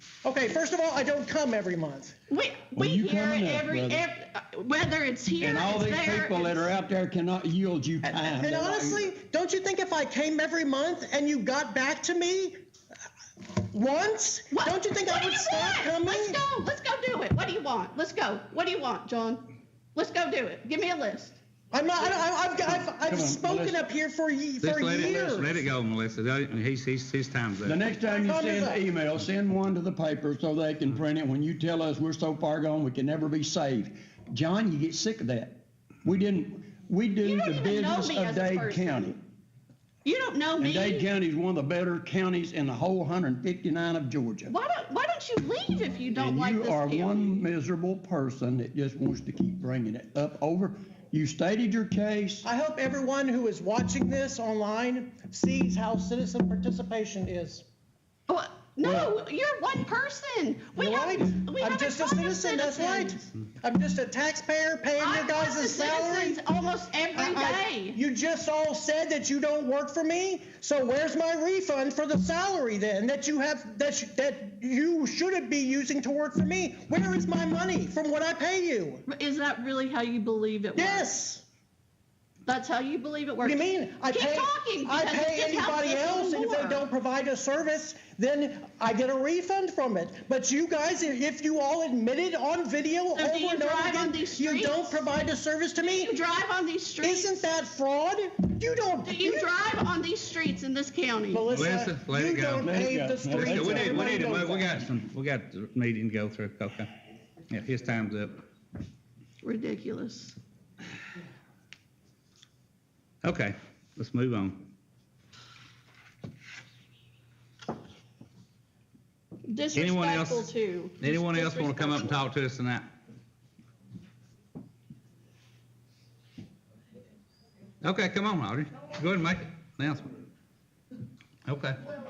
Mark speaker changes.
Speaker 1: Okay, first of all, I don't come every month.
Speaker 2: We, we
Speaker 3: Well, you
Speaker 2: hear
Speaker 3: coming
Speaker 2: it
Speaker 3: up,
Speaker 2: every,
Speaker 3: brother.
Speaker 2: ev- uh whether it's here,
Speaker 3: And all
Speaker 2: it's
Speaker 3: these
Speaker 2: there,
Speaker 3: people that
Speaker 2: it's-
Speaker 3: are out there cannot yield you time.
Speaker 1: And
Speaker 3: They're like-
Speaker 1: honestly, don't you think if I came every month and you got back to me once,
Speaker 2: What-
Speaker 1: don't you think
Speaker 2: what
Speaker 1: I
Speaker 2: do
Speaker 1: would
Speaker 2: you
Speaker 1: stop
Speaker 2: want?
Speaker 1: coming?
Speaker 2: Let's go. Let's go do it. What do you want? Let's go. What do you want, John? Let's go do it. Give me a list.
Speaker 1: I'm not, I don't- I- I've, I've, I've
Speaker 3: Come on,
Speaker 1: spoken
Speaker 3: Melissa.
Speaker 1: up here for ye, for
Speaker 4: Just let
Speaker 1: years.
Speaker 4: it, let it go, Melissa. Don't- He's, he's, his time's
Speaker 3: The
Speaker 4: up.
Speaker 3: next time you
Speaker 1: Time is
Speaker 3: send
Speaker 1: up.
Speaker 3: an email, send one to the paper so they can print it. When you tell us we're so far gone, we can never be saved. John, you get sick of that. We didn't, we do
Speaker 2: You don't
Speaker 3: the
Speaker 2: even know
Speaker 3: business
Speaker 2: me
Speaker 3: of
Speaker 2: as a
Speaker 3: Dade
Speaker 2: person.
Speaker 3: County.
Speaker 2: You don't know
Speaker 3: And
Speaker 2: me.
Speaker 3: Dade County is one of the better counties in the whole hundred and fifty-nine of Georgia.
Speaker 2: why don't Why don't you leave if you don't
Speaker 3: And
Speaker 2: like
Speaker 3: you
Speaker 2: this
Speaker 3: are
Speaker 2: county?
Speaker 3: one miserable person that just wants to keep bringing it up over. You stated your case.
Speaker 1: I hope everyone who is watching this online sees how citizen participation is.
Speaker 2: Well, no,
Speaker 3: Well-
Speaker 2: you're one person. We
Speaker 1: You're
Speaker 2: have,
Speaker 1: right.
Speaker 2: we
Speaker 1: I'm
Speaker 2: have
Speaker 1: just
Speaker 2: a
Speaker 1: a
Speaker 2: ton of
Speaker 1: citizen, that's right.
Speaker 2: citizens.
Speaker 1: I'm just a taxpayer paying
Speaker 2: I
Speaker 1: your
Speaker 2: talk to
Speaker 1: guys' salary.
Speaker 2: citizens almost
Speaker 1: I-
Speaker 2: every
Speaker 1: I-
Speaker 2: day.
Speaker 1: You just all said that you don't work for me, so where's my refund for the salary then that you have, that, you- that you shouldn't be using to work for me? Where is my money from what I pay you?
Speaker 2: Is that really how you believe it works?
Speaker 1: Yes,
Speaker 2: That's how you believe it
Speaker 1: what
Speaker 2: works.
Speaker 1: do you mean? I
Speaker 2: Keep
Speaker 1: pay-
Speaker 2: talking.
Speaker 1: I
Speaker 2: because it
Speaker 1: pay
Speaker 2: just helps
Speaker 1: anybody
Speaker 2: us
Speaker 1: else, and if they
Speaker 2: more.
Speaker 1: don't provide a service, then I get a refund from it. But you guys, if you all admitted on video over
Speaker 2: do you
Speaker 1: and over
Speaker 2: drive on
Speaker 1: again,
Speaker 2: these
Speaker 1: you don't
Speaker 2: streets?
Speaker 1: provide a service to
Speaker 2: you
Speaker 1: me,
Speaker 2: drive on these streets.
Speaker 1: isn't that fraud? You don't.
Speaker 2: Do you drive on these streets in this county?
Speaker 1: Melissa,
Speaker 4: Melissa, let
Speaker 1: you
Speaker 4: it go.
Speaker 1: don't
Speaker 3: Let it
Speaker 1: pave
Speaker 3: go.
Speaker 1: the
Speaker 3: Let it
Speaker 1: streets.
Speaker 3: go.
Speaker 4: We need, we
Speaker 1: Everybody
Speaker 4: need,
Speaker 1: knows
Speaker 4: we
Speaker 1: that.
Speaker 4: got some, we got the meeting to go through, okay. Yeah, his time's up.
Speaker 2: Ridiculous.
Speaker 4: Okay, let's move on. Anyone else-
Speaker 2: Disrespectful too.
Speaker 4: Anyone else want to come up and talk to us tonight? Okay, come on, Audrey. Go ahead and make it. Announcement. Okay.